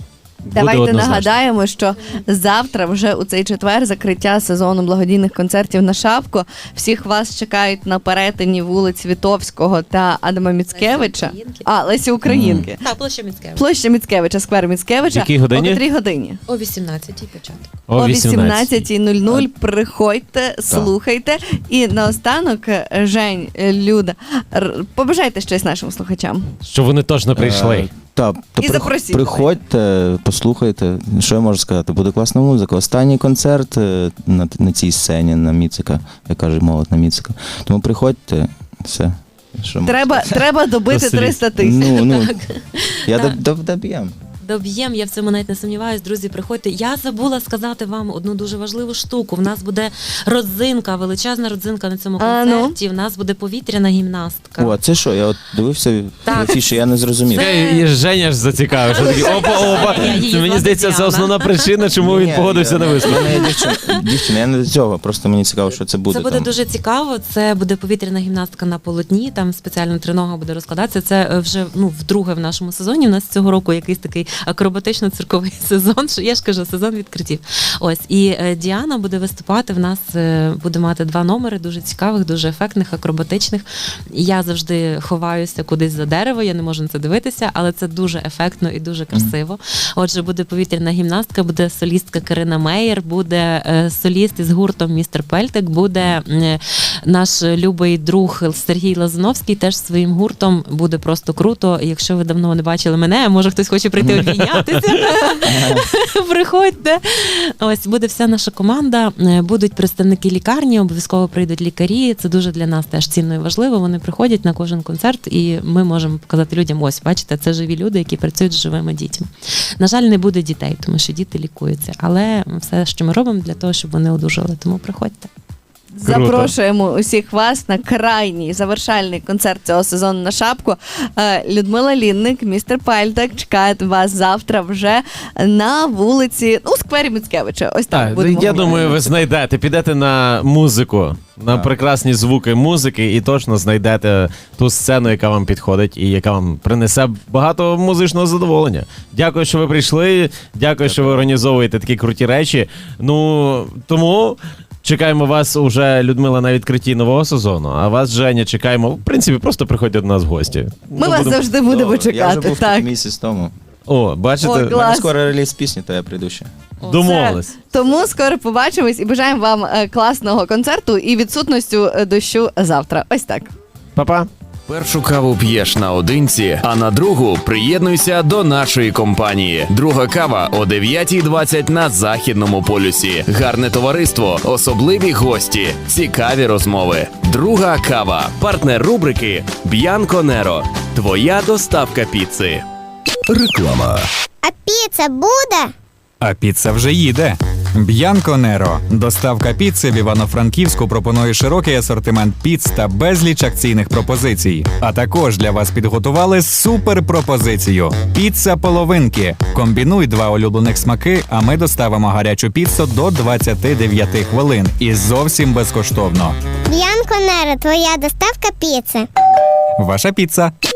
Давайте нагадаємо, що завтра, вже у цей четвер, закриття сезону благодійних концертів на шапку. Всіх вас чекають на перетині вулиць Вітовського та Адама Міцкевича. Лесі А, Лесі Українки. Так, площа Міцкевич. Площа Міцкевича, сквер Міцкевича. В якій годині? О котрій годині? О 18-й початок. О 18.00 приходьте, слухайте. І наостанок, е, Жень, е, Люда, р- побажайте щось нашим слухачам. Щоб вони точно прийшли. Так, то І прих- запросіть. приходьте, послухайте. Що я можу сказати? Буде класна музика. Останній концерт е, на, на цій сцені на Міцика, як каже молод на Міцика. Тому приходьте, все. Що можу Треба, треба добити Василій. 300 тисяч. Ну, ну, я доб- доб- доб'єм. Доб'єм, я в цьому навіть не сумніваюсь. Друзі, приходьте. Я забула сказати вам одну дуже важливу штуку. В нас буде родзинка, величезна родзинка на цьому А, ну? концерті. В нас буде повітряна гімнастка. О, це що? Я от дивився в Так. афіші, я не зрозумів. Це- І Женя ж зацікавив, що такі опа, опа. Я її Це мені звати здається, це Діана. основна причина, чому він Ні, погодився я- на виступ. Дівчина, я не до цього, просто мені цікаво, що це буде. Це буде там. дуже цікаво. Це буде повітряна гімнастика на полотні. Там спеціально тринога буде розкладатися. Це е, вже ну вдруге в нашому сезоні. У нас цього року якийсь такий акробатично-цирковий сезон. Що я ж кажу, сезон відкриттів. Ось і е, Діана буде виступати. В нас е, буде мати два номери, дуже цікавих, дуже ефектних, акробатичних. Я завжди ховаюся кудись за дерево. Я не можу на це дивитися, але це дуже ефектно і дуже красиво. Отже, буде повітряна гімнастка, буде солістка Карина Меєр, буде е, соліст із гуртом Містер Пельтик, буде наш любий друг Сергій Лазановський теж своїм гуртом. Буде просто круто. Якщо ви давно не бачили мене, може хтось хоче прийти обійнятися. Приходьте. Ось буде вся наша команда. Е, Будуть представники лікарні, обов'язково прийдуть лікарі. Це дуже для нас теж цінно і важливо. Вони приходять на кожен концерт, і ми можемо показати людям: ось, бачите, це живі люди, які працюють з живими дітьми. На жаль, не буде дітей, тому що діти лікуються. Але все, що ми робимо для того, щоб вони одужали. Тому приходьте. Круто. Запрошуємо усіх вас на крайній завершальний концерт цього сезону на шапку. Е, Людмила Лінник, містер Пальтак чекають вас завтра вже на вулиці у сквері Міцкевича. Ось так. Так, будемо я говорити. думаю, ви знайдете, підете на музику, на Так. прекрасні звуки музики, і точно знайдете ту сцену, яка вам підходить і яка вам принесе багато музичного задоволення. Дякую, що ви прийшли. Дякую, що ви організовуєте такі круті речі. Ну тому. Чекаємо вас уже, Людмила, на відкритті нового сезону. А вас, Женя, чекаємо. В принципі, просто приходьте до нас в гості. Ми вас завжди будемо Добре, Я чекати. вже був Так. тут місяць тому. О, бачите, Ой, мене Клас. скоро реліз пісні, то я прийду ще. домовились. Тому скоро побачимось і бажаємо вам е, класного концерту і відсутністю е, дощу завтра. Ось так. Па-па. Першу каву п'єш наодинці, а на другу приєднуйся до нашої компанії. Друга кава о 9.20 на західному полюсі. Гарне товариство, особливі гості, цікаві розмови. Друга кава. Партнер рубрики Б'янко Неро. Твоя доставка піци. Реклама. А піца буде? А піца вже їде. Б'янко Неро. Доставка піци в Івано-Франківську пропонує широкий асортимент піц та безліч акційних пропозицій. А також для вас підготували супер пропозицію: піца половинки. Комбінуй два улюблених смаки, а ми доставимо гарячу піцу до 29 хвилин і зовсім безкоштовно. Б'янко Неро, твоя доставка піци. Ваша піца.